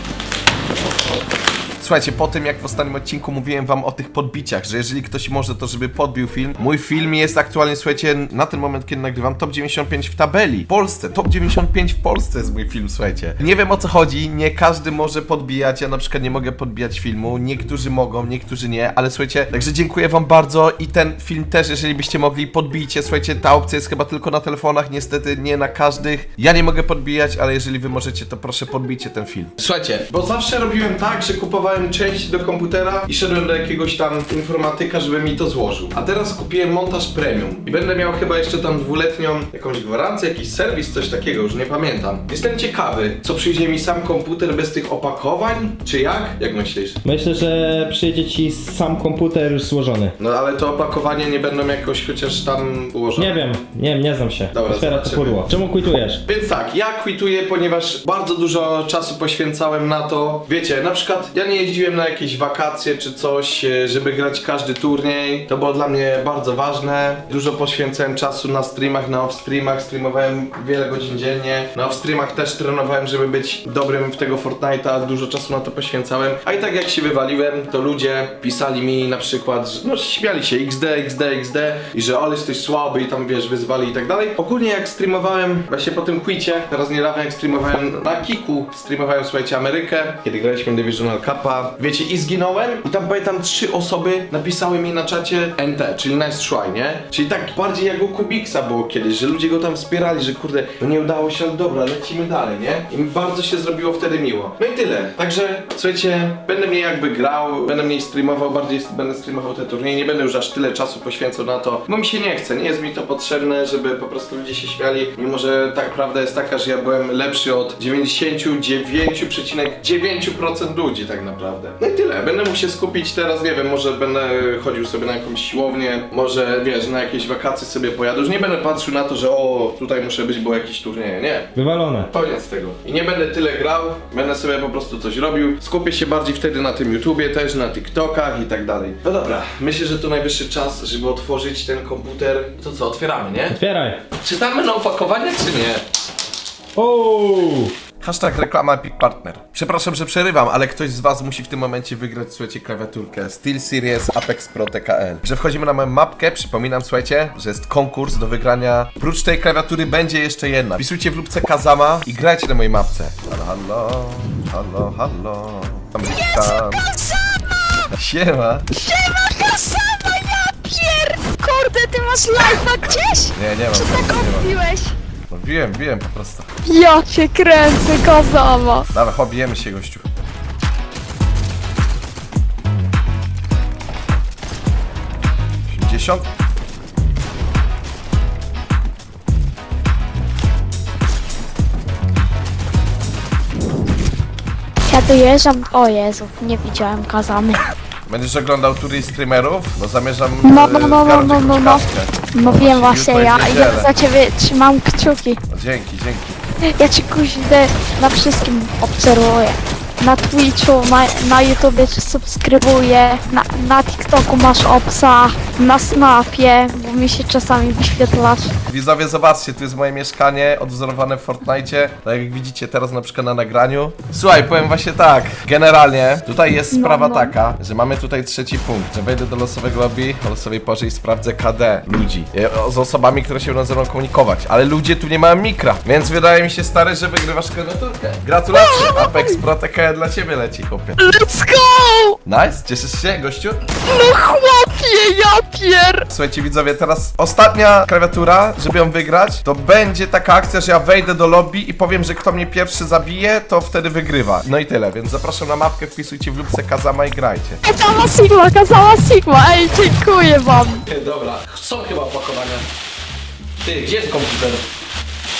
Słuchajcie, po tym jak w ostatnim odcinku mówiłem wam o tych podbiciach, że jeżeli ktoś może, to żeby podbił film. Mój film jest aktualnie, słuchajcie, na ten moment, kiedy nagrywam, top 95 w tabeli. W Polsce, top 95 w Polsce jest mój film, słuchajcie. Nie wiem o co chodzi, nie każdy może podbijać, ja na przykład nie mogę podbijać filmu, niektórzy mogą, niektórzy nie, ale słuchajcie, także dziękuję wam bardzo i ten film też, jeżeli byście mogli, podbijcie, słuchajcie, ta opcja jest chyba tylko na telefonach, niestety nie na każdych. Ja nie mogę podbijać, ale jeżeli wy możecie, to proszę podbijcie ten film. Słuchajcie, bo zawsze robiłem tak, że kupowałem część do komputera i szedłem do jakiegoś tam informatyka, żeby mi to złożył. A teraz kupiłem montaż premium i będę miał chyba jeszcze tam dwuletnią jakąś gwarancję, jakiś serwis, coś takiego, już nie pamiętam. Jestem ciekawy, co przyjdzie mi sam komputer bez tych opakowań, czy jak? Jak myślisz? Myślę, że przyjdzie ci sam komputer już złożony. No ale to opakowanie nie będą jakoś chociaż tam ułożone. Nie wiem, nie wiem, nie znam się. Dobra, Otwiera to zobaczymy. pudło. Czemu quitujesz? Więc tak, ja kwituję, ponieważ bardzo dużo czasu poświęcałem na to. Wiecie, na przykład ja nie jeździłem na jakieś wakacje czy coś, e, żeby grać każdy turniej. To było dla mnie bardzo ważne. Dużo poświęcałem czasu na streamach, na off-streamach. Streamowałem wiele godzin dziennie. Na off-streamach też trenowałem, żeby być dobrym w tego Fortnite'a. Dużo czasu na to poświęcałem. A i tak jak się wywaliłem, to ludzie pisali mi na przykład, że no śmiali się XD, XD, XD i że ale jesteś słaby i tam wiesz, wyzwali i tak dalej. Ogólnie jak streamowałem właśnie po tym quicie, teraz niedawno jak streamowałem na Kiku, streamowałem słuchajcie Amerykę, kiedy graliśmy Divisional Cupa, wiecie i zginąłem i tam pamiętam trzy osoby napisały mi na czacie NT, czyli nice try, nie? Czyli tak bardziej jak u Kubiksa było kiedyś, że ludzie go tam wspierali, że kurde, no nie udało się, ale dobra, lecimy dalej, nie? I mi bardzo się zrobiło wtedy miło. No i tyle. Także słuchajcie, będę mniej jakby grał, będę mniej streamował, bardziej będę streamował te turnieje, nie będę już aż tyle czasu poświęcał na to, bo mi się nie chce, nie jest mi to potrzebne, żeby po prostu ludzie się śmiali, mimo że tak prawda jest taka, że ja byłem lepszy od 99,9% ludzi tak naprawdę. No i tyle, będę mógł się skupić teraz, nie wiem, może będę chodził sobie na jakąś siłownię, może wiesz, na jakieś wakacje sobie pojadę, już nie będę patrzył na to, że o, tutaj muszę być, bo jakieś turnieje, nie. Wywalone. Koniec tego. I nie będę tyle grał, będę sobie po prostu coś robił. Skupię się bardziej wtedy na tym YouTubie też, na TikTokach i tak dalej. No dobra, myślę, że to najwyższy czas, żeby otworzyć ten komputer. To co, otwieramy, nie? Otwieraj. Czytamy na opakowanie, czy nie? Ooo! Hashtag reklama Epic Partner. Przepraszam, że przerywam, ale ktoś z was musi w tym momencie wygrać, słuchajcie, klawiaturkę SteelSeries Apex Pro TKL. Że wchodzimy na moją mapkę, przypominam, słuchajcie, że jest konkurs do wygrania. Prócz tej klawiatury będzie jeszcze jedna. Wpisujcie w lubce Kazama i grajcie na mojej mapce. Halo, halo, halo, halo. Tam tam. Siema. Siema Kasama, ja pier... Kurde, ty masz live'a gdzieś? Nie, nie mam. Czy tak odbiłeś? No, Biłem, biłem po prostu. Ja cię kręcę, Kazama. Dawaj, hobijemy się, gościu. Osiemdziesiąt. Ja dojeżdżam... O Jezu, nie widziałem Kazamy. Będziesz oglądał tury streamerów? Bo zamierzam No, e, no, no, no, no, no, no. No wiem właśnie, ja, ja za ciebie trzymam kciuki. No, dzięki, dzięki. Ja ci kuźdę na wszystkim obserwuję. Na Twitchu, na, na YouTubie cię subskrybuję, na, na TikToku masz obsa, na Snapie, bo mi się czasami wyświetlasz. Widzowie, zobaczcie, tu jest moje mieszkanie odwzorowane w Fortnite, tak jak widzicie teraz na przykład na nagraniu. Słuchaj, powiem właśnie tak, generalnie tutaj jest No, sprawa no. taka, że mamy tutaj trzeci punkt, że wejdę do losowego lobby, o losowej porze i sprawdzę KD ludzi, e, z osobami, które się będą ze mną komunikować, ale ludzie tu nie mają mikra, więc wydaje mi się stary, że wygrywasz klawiaturkę. Gratulacje, Apex Pro Dla ciebie leci, chłopie. Let's go! Nice, cieszysz się, gościu? No chłopie, ja pier... Słuchajcie widzowie, teraz ostatnia klawiatura, żeby ją wygrać, to będzie taka akcja, że ja wejdę do lobby i powiem, że kto mnie pierwszy zabije, to wtedy wygrywa. No i tyle, więc zapraszam na mapkę, wpisujcie w lubce Kazama i grajcie. Kazała Sigma, kazała Sigma, ej, dziękuję wam. Dobra, są chyba opakowania. Ty, gdzie jest komputer?